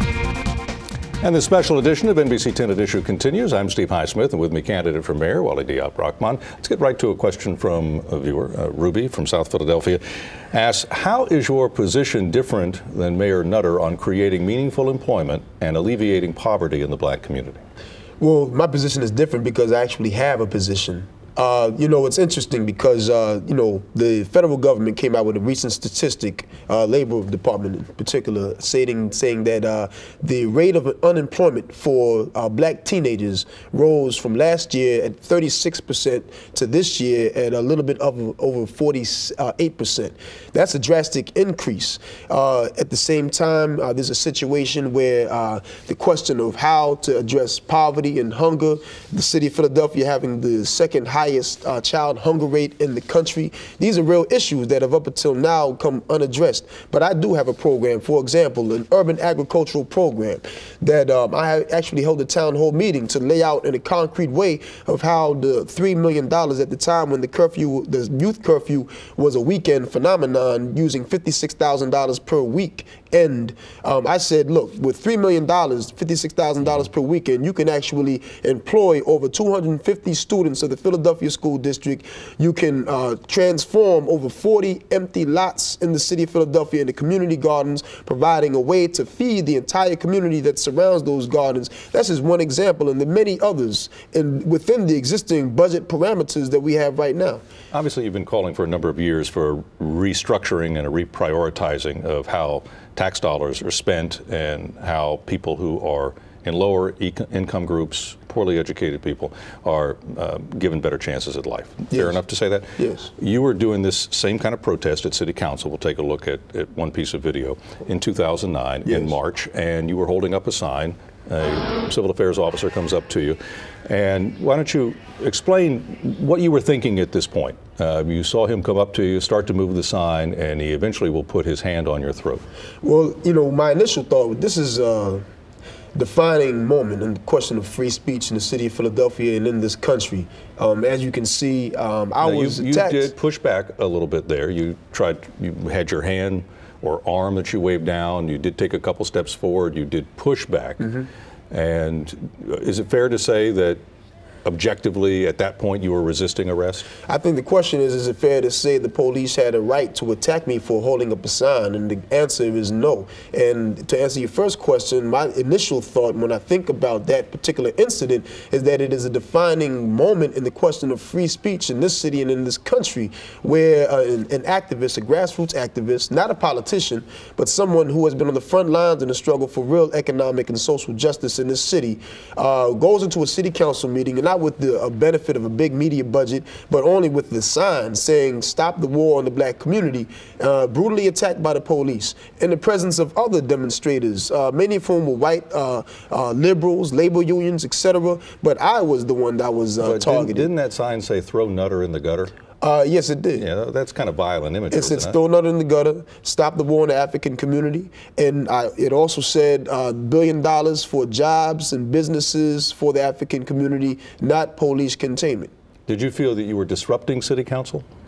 And the special edition of NBC 10 at issue continues. I'm Steve Highsmith, and with me, candidate for mayor Wali Diop Rahman. Let's get right to a question from a viewer, uh, Ruby from South Philadelphia. Asks, how is your position different than Mayor Nutter on creating meaningful employment and alleviating poverty in the black community? Well, my position is different because I actually have a position uh, you know, it's interesting because, uh, you know, the federal government came out with a recent statistic, uh, Labor Department in particular, saying, saying that uh, the rate of unemployment for uh, black teenagers rose from last year at 36% to this year at a little bit over, over 48%. That's a drastic increase. at the same time, there's a situation where the question of how to address poverty and hunger, the city of Philadelphia having the second highest highest uh, child hunger rate in the country. These are real issues that have up until now come unaddressed. But I do have a program, for example, an urban agricultural program that um, I actually held a town hall meeting to lay out in a concrete way of how the $3 million at the time when the curfew, the youth curfew was a weekend phenomenon using $56,000 per week end. Um, I said, look, with $3 million, $56,000 per weekend, you can actually employ over 250 students of the Philadelphia School District. You can uh, transform over 40 empty lots in the city of Philadelphia into community gardens, providing a way to feed the entire community that surrounds those gardens. That's just one example, and the many others in, within the existing budget parameters that we have right now. Obviously, you've been calling for a number of years for restructuring and a reprioritizing of how tax dollars are spent and how people who are in lower e income groups, poorly educated people are uh, given better chances at life. Yes. Fair enough to say that? Yes. You were doing this same kind of protest at City Council. We'll take a look at, at one piece of video in 2009 yes. in March, and you were holding up a sign. A civil affairs officer comes up to you. And why don't you explain what you were thinking at this point? Uh, you saw him come up to you, start to move the sign, and he eventually will put his hand on your throat. Well, you know, my initial thought, this is. a defining moment in the question of free speech in the city of Philadelphia and in this country. Um, as you can see, um, I now was you, you did push back a little bit there. You tried, you had your hand or arm that you waved down. You did take a couple steps forward. You did push back. Mm -hmm. And is it fair to say that objectively at that point you were resisting arrest? I think the question is, is it fair to say the police had a right to attack me for holding up a sign? And the answer is no. And to answer your first question, my initial thought when I think about that particular incident is that it is a defining moment in the question of free speech in this city and in this country where uh, an, an activist, a grassroots activist, not a politician, but someone who has been on the front lines in the struggle for real economic and social justice in this city, uh, goes into a city council meeting and I not with the benefit of a big media budget, but only with the sign saying stop the war on the black community, uh, brutally attacked by the police in the presence of other demonstrators, uh, many of whom were white uh, uh liberals, labor unions, etc. But I was the one that was uh, targeted. Didn't, didn't that sign say throw Nutter in the gutter? Uh, yes, it did. Yeah, that's kind of violent imagery. It said "Throw Nutter in the gutter, stop the war in the African community," and I, it also said uh, billion dollars for jobs and businesses for the African community, not police containment. Did you feel that you were disrupting city council